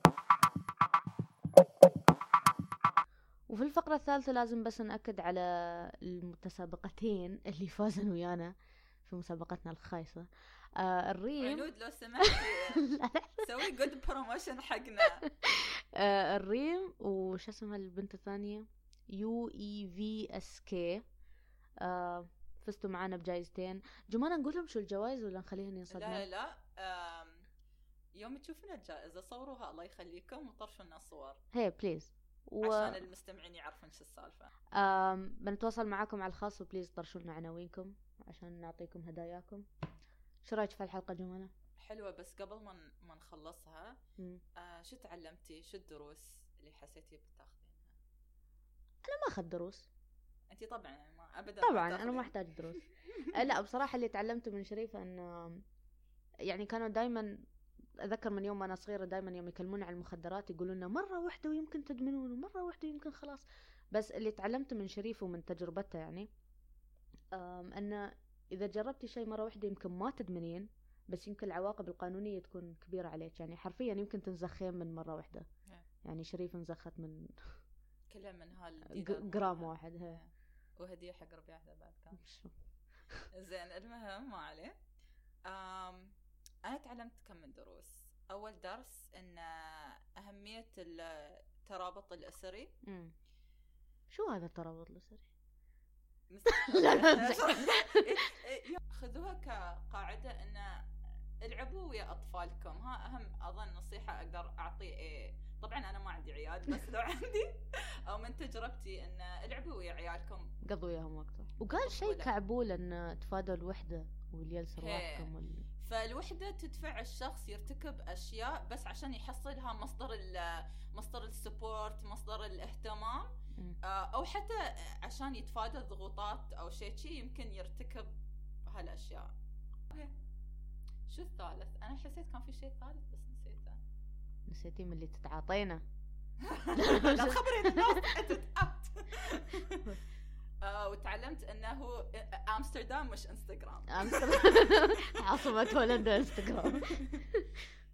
وفي الفقرة الثالثة لازم بس نأكد على المتسابقتين اللي فازن ويانا في مسابقتنا الخايسة. آه الريم. عنود لو سمحتي. سوي جود بروموشن حقنا. آه الريم وش اسمها البنت الثانية؟ يو إي في إس كي. آه، فزتوا معانا بجائزتين جمانة نقول لهم شو الجوائز ولا نخليهن لا ينصدمون؟ لا لا. يوم تشوفون الجائزة صوروها الله يخليكم وطرشوا لنا صور هي بليز و... عشان المستمعين يعرفون شو السالفة. آم بنتواصل معاكم على الخاص وبليز طرشوا لنا عناوينكم عشان نعطيكم هداياكم. شو رأيك في الحلقة جمانة؟ حلوة بس قبل ما ما نخلصها. آه شو تعلمتي؟ شو الدروس اللي حسيتي بتاخذينها؟ أنا ما أخذ دروس. انت طبعا يعني ما ابدا طبعا أنا تاخذين. ما أحتاج دروس. آه، لا بصراحة اللي تعلمته من شريفة انه يعني كانوا دائما اتذكر من يوم ما أنا صغيرة دائما يوم يكلمون عن المخدرات يقولون لنا مرة واحدة ويمكن تدمنون ومرة واحدة ويمكن خلاص. بس اللي تعلمته من شريف ومن تجربته يعني انه إذا جربتي شيء مرة واحدة يمكن ما تدمنين. بس يمكن العواقب القانونية تكون كبيرة عليك يعني حرفيا يمكن تنزخين من مرة واحدة إيه. يعني شريف انزخت من كلها من هالدينار جرام. واحد هي. إيه. وهدية حق ربيعتها بعد كان. زين المهم ما عليه أنا تعلمت كم من دروس أول درس إن أهمية الترابط الأسري مم. شو هذا الترابط لا، لا، إيه، إيه، خذوها كقاعدة إن العبوا ويا أطفالكم ها أهم أظن نصيحة أقدر اعطيه إيه. طبعا أنا ما عندي عيال بس لو عندي أو من تجربتي إن العبوا ويا عيالكم قضوا وياهم وقت وقال شيء. كعبول إن تفادوا الوحدة واليلس هي. رواحكم وال... فالوحدة تدفع الشخص يرتكب أشياء بس عشان يحصلها مصدر ال مصدر السبورت مصدر الاهتمام. آه، أو حتى عشان يتفادى الضغوطات أو شيء شي يمكن يرتكب هالأشياء أوكي. شو الثالث؟ أنا حسيت كان في شيء ثالث بس نسيته. نسيتي من اللي تتعاطينه لا خبري آه، وتعلمت إنه أمستردام مش إنستغرام. أمستردام. عاصمة هولندا إنستغرام.